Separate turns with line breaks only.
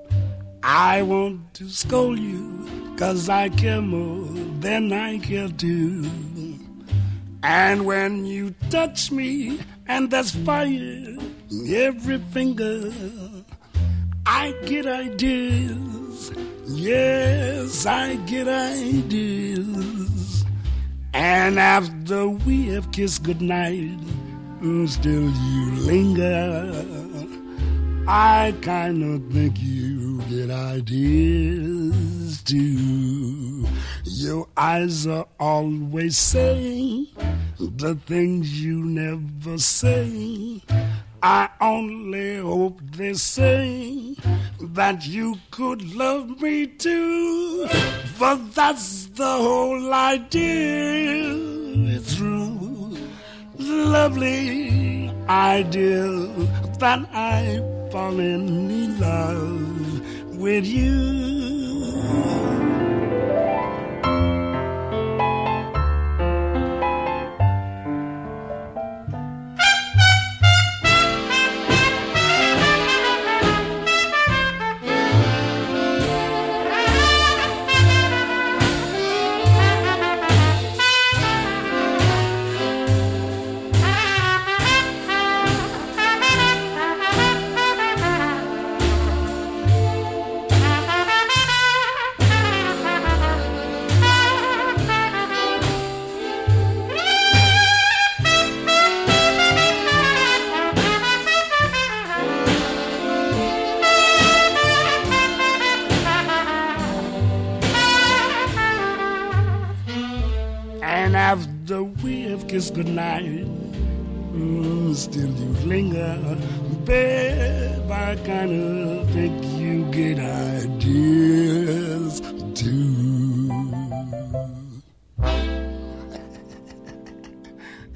I want to scold you, cause I care more than I care to. And when you touch me, and there's fire in every finger, I get ideas. Yes, I get ideas. And after we have kissed goodnight, mm, still you linger. I kind of think you get ideas too. Your eyes are always saying the things you never say. I only hope they say that you could love me too. But that's the whole idea. It's true, lovely idea that I fall in love with you. And after we have kissed goodnight, mm, still you linger. Babe, I kinda think you get ideas too.